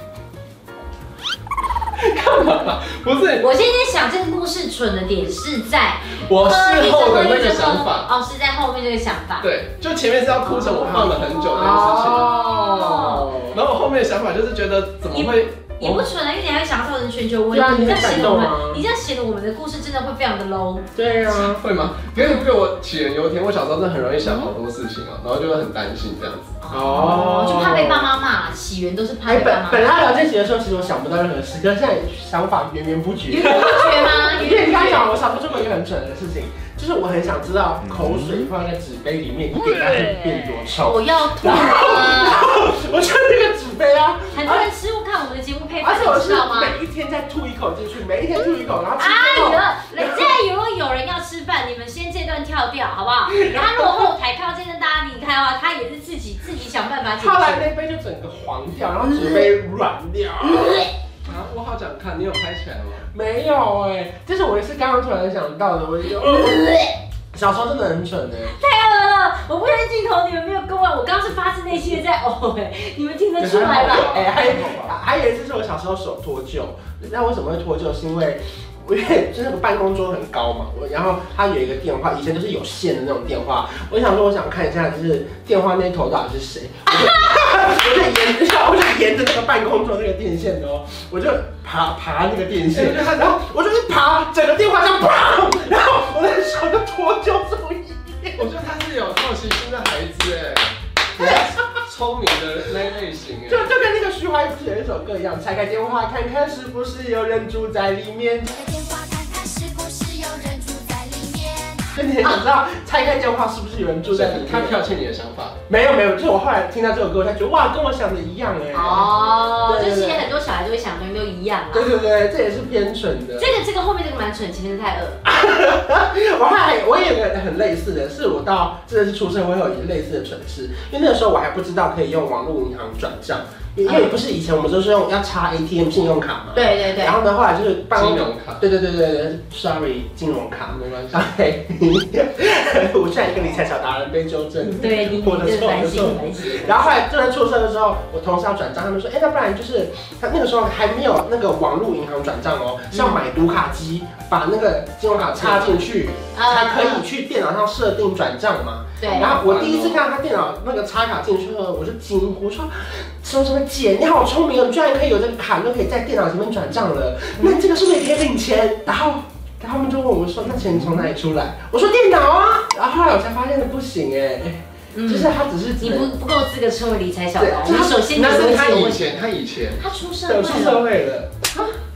干嘛啦？不是，我现在想这个故事蠢的点是在哦我事后的那个想法。哦，是在后面这个想法。对，就前面是要铺成我放了很久的一件事情，哦，然后我后面的想法就是觉得怎么会也不我蠢啊，因为你还想要造成全球瘟对啊疫，你这很样感显得我动们啊，你这样显得我们的故事真的会非常的 low。对啊，会吗？可是你不觉得我杞人忧天？我小时候真的很容易想好多事情啊，然后就会很担心这样子。哦就怕被爸妈骂，起源都是怕哎，被爸本妈。本来要聊这集的时候，其实我想不到任何事，可是现在想法源源不源绝。源不绝吗？你跟你刚讲，我想不出一个很蠢的事情，就是我很想知道口水放在纸杯里面，你给它变多臭。我要吐了！ 我就那个纸杯啊，很多人吃物看我们的节目配而饭，且我哎你知是道吗？每一天再吐一口进去，每一天吐一口，然后吃哎一口。呀，人家如果有人要吃饭，你们先这段跳掉，好 不好？他如果后台看到这段大家离开的话，他也是自己自己想办法 解后来那决。杯就整个黄掉，然后纸杯软掉。啊，我好想看，你有拍起来吗？没有哎、这是我也是刚刚突然想到的，我就、呃、小时候真的很蠢哎、太恶了，我不相信镜头，你们没有跟我，我刚刚是发自内心的在哦，哎，你们听得出来吧？哎、还还有一次是我小时候手脱臼，那为什么会脱臼？是因为因为就是那个办公桌很高嘛，我然后它有一个电话，以前就是有线的那种电话，我想说我想看一下就是电话那头到底是谁，我就 我就沿着我就沿着那个办公桌那个电线哦，我就爬爬那个电哎线，然后我就一爬，整个电话这样啪，然后我的手就脱臼出一我觉得他是有好奇心的孩子哎，聪明的那类型就 哎。就跟那个徐怀钰有一首歌一样，拆开电话看看是不是有人住在里面。打个电话看看是不是有人住在里面。所以你很想知道拆开电话是不是有人住就在在里面？他剽窃你的想法， 没有没有，就是我后来听到这首歌，我才觉得哇，跟我想的一样哎。哦，就对对其对实很多小孩就会想的都一样啦。啊对对对，这也是偏蠢的。这个这个后面这个蛮蠢，前面太恶。我还我也有个很类似的，是我到真的是出社会后也类似的蠢事，因为那个时候我还不知道可以用网络银行转账，因为不是以前我们都是用要插 ATM 信用卡嘛。。对对对然，后呢，后来就是办公金融卡，对对对对对，sorry，金融卡没关系。 我现在跟理财小达人被纠正。对，你我的就是错，我反的错省。反省。然后后来真的出生的时候，我同事要转账，他们说，哎、那不然就是他那个时候还没有那个网络银行转账哦，是要买读卡机，把那个金融卡插进去，嗯才可以去电脑上设定转账嘛。呃对，然后我第一次看到他电脑那个插卡进去的时候，我就惊呼说：“什么什么姐，你好聪明哦，你居然可以有这个卡，你就可以在电脑前面转账了。嗯那这个是不是也可以领钱？”然后他们就问我说：“那钱从哪里出来？”我说：“电脑啊。”然后后来我才发现不行哎，嗯就是他只是你只不能不够资格成为理财小白。对我们首先那你是有他问以题前，他以前他出社对我出会了，社会了啊，